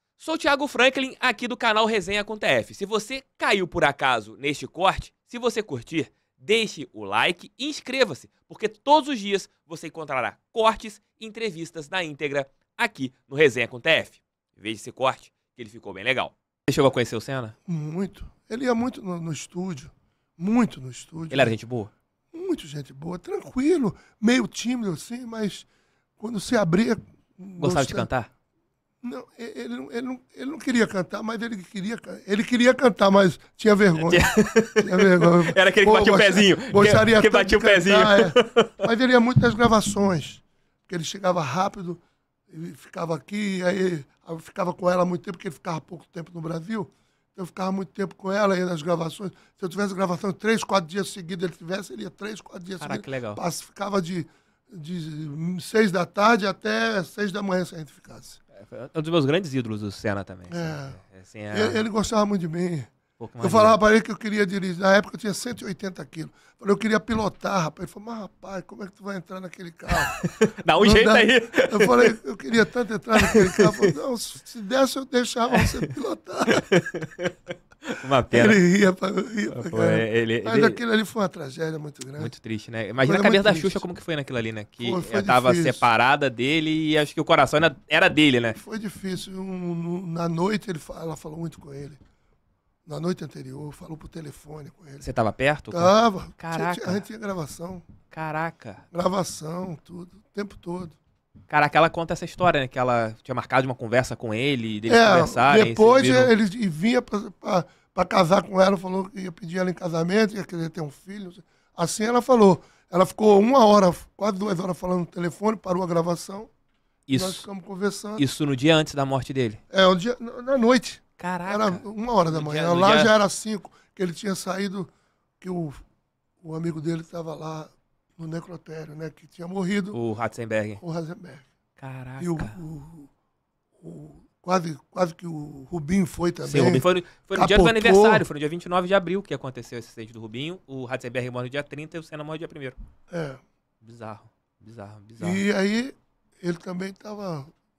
Sou o Thiago Franklin, aqui do canal Resenha com TF. Se você caiu por acaso neste corte, se você curtir, deixe o like e inscreva-se, porque todos os dias você encontrará cortes e entrevistas na íntegra aqui no Resenha com TF. Veja esse corte, que ele ficou bem legal. Você chegou a conhecer o Senna? Muito. Ele ia muito no, no estúdio. Muito no estúdio. Ele era gente boa? Muito gente boa, tranquilo, meio tímido assim, mas quando se abria. Gostava de cantar? Não, ele não, ele, não, ele não queria cantar, mas ele queria, ele queria cantar, mas tinha vergonha. tinha vergonha. Era aquele que batia o pezinho. Gostaria que, que batia o pezinho. É. Mas ele ia muito nas gravações, porque ele chegava rápido, ele ficava aqui, aí eu ficava com ela há muito tempo, porque ele ficava pouco tempo no Brasil. Eu ficava muito tempo com ela aí nas gravações. Se eu tivesse gravação três, quatro dias seguidos, ele tivesse, ele ia três, quatro dias Caraca, seguidos. que legal. Passa, ficava de, de seis da tarde até seis da manhã se a gente ficasse. É, é um dos meus grandes ídolos, o Senna também. É. Assim, é... Ele, ele, gostava muito de mim. Um eu falava para ele que eu queria dirigir. Na época eu tinha 180 quilos. Falei, eu queria pilotar, rapaz. Ele falou, mas rapaz, como é que tu vai entrar naquele carro? dá um Não jeito dá. aí. Eu falei, eu queria tanto entrar naquele carro. Falei, não, se desse eu deixava você pilotar. Uma pena. Ele ria, pra, ria pra Pô, ele, Mas ele... aquilo ali foi uma tragédia muito grande. Muito triste, né? Imagina a cabeça da Xuxa como que foi naquilo ali, né? Que foi, foi tava difícil. separada dele e acho que o coração era dele, né? Foi difícil. Um, na noite ele, ela falou muito com ele. Na noite anterior, falou por telefone com ele. Você tava perto? Tava. Caraca. Tinha, a gente tinha gravação. Caraca. Gravação, tudo, o tempo todo. Caraca, ela conta essa história, né? Que ela tinha marcado uma conversa com ele, deles é, conversarem. Depois viram... ele vinha pra, casar com ela, falou que ia pedir ela em casamento, ia querer ter um filho. Assim ela falou. Ela ficou uma hora, quase duas horas falando no telefone, parou a gravação. Isso, nós ficamos conversando. Isso no dia antes da morte dele? É, um dia, na noite. Caraca. Era uma hora da manhã. Dia, lá dia... já era cinco, que ele tinha saído, que o, o amigo dele estava lá no necrotério, né? Que tinha morrido. O Ratzenberg. O Ratzenberg. Caraca. E o, o, o, quase, quase que o Rubinho foi também. Sim, o Rubinho foi, foi no dia do aniversário, foi no dia 29 de abril que aconteceu esse acidente do Rubinho. O Ratzenberg morre no dia 30 e o Senna morre no dia 1 É. Bizarro, bizarro, bizarro. E aí ele também estava